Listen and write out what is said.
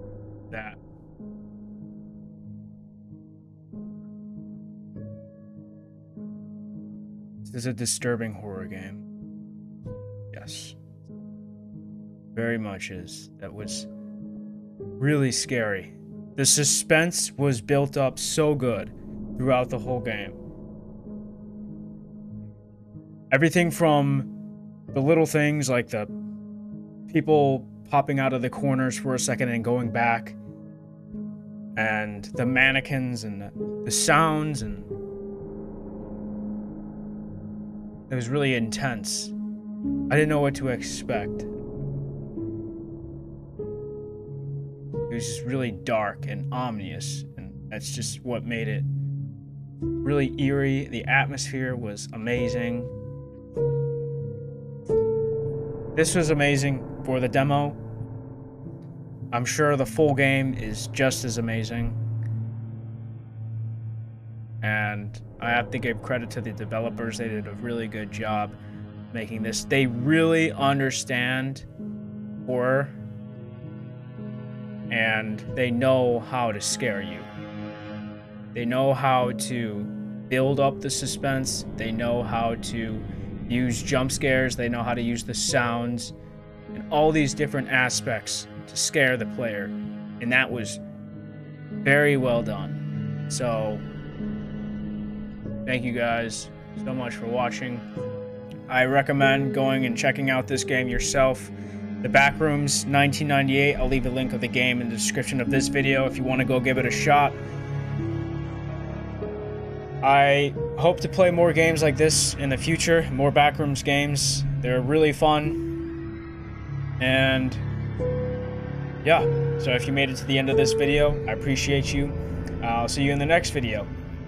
that. This is a disturbing horror game. Yes. Very much is. That was really scary. The suspense was built up so good throughout the whole game. Everything from the little things like the people popping out of the corners for a second and going back. And the mannequins and the, sounds and it was really intense. I didn't know what to expect. It was just really dark and ominous and that's just what made it really eerie. The atmosphere was amazing this was amazing for the demo. I'm sure the full game is just as amazing. And I have to give credit to the developers. They did a really good job making this. They really understand horror and they know how to scare you. They know how to build up the suspense. They know how to use jump scares, they know how to use the sounds and all these different aspects to scare the player. And that was very well done. So, thank you guys so much for watching. I recommend going and checking out this game yourself. The Backrooms 1998. I'll leave a link of the game in the description of this video if you want to go give it a shot. I hope to play more games like this in the future, more Backrooms games. They're really fun. And yeah, so if you made it to the end of this video, I appreciate you. I'll see you in the next video.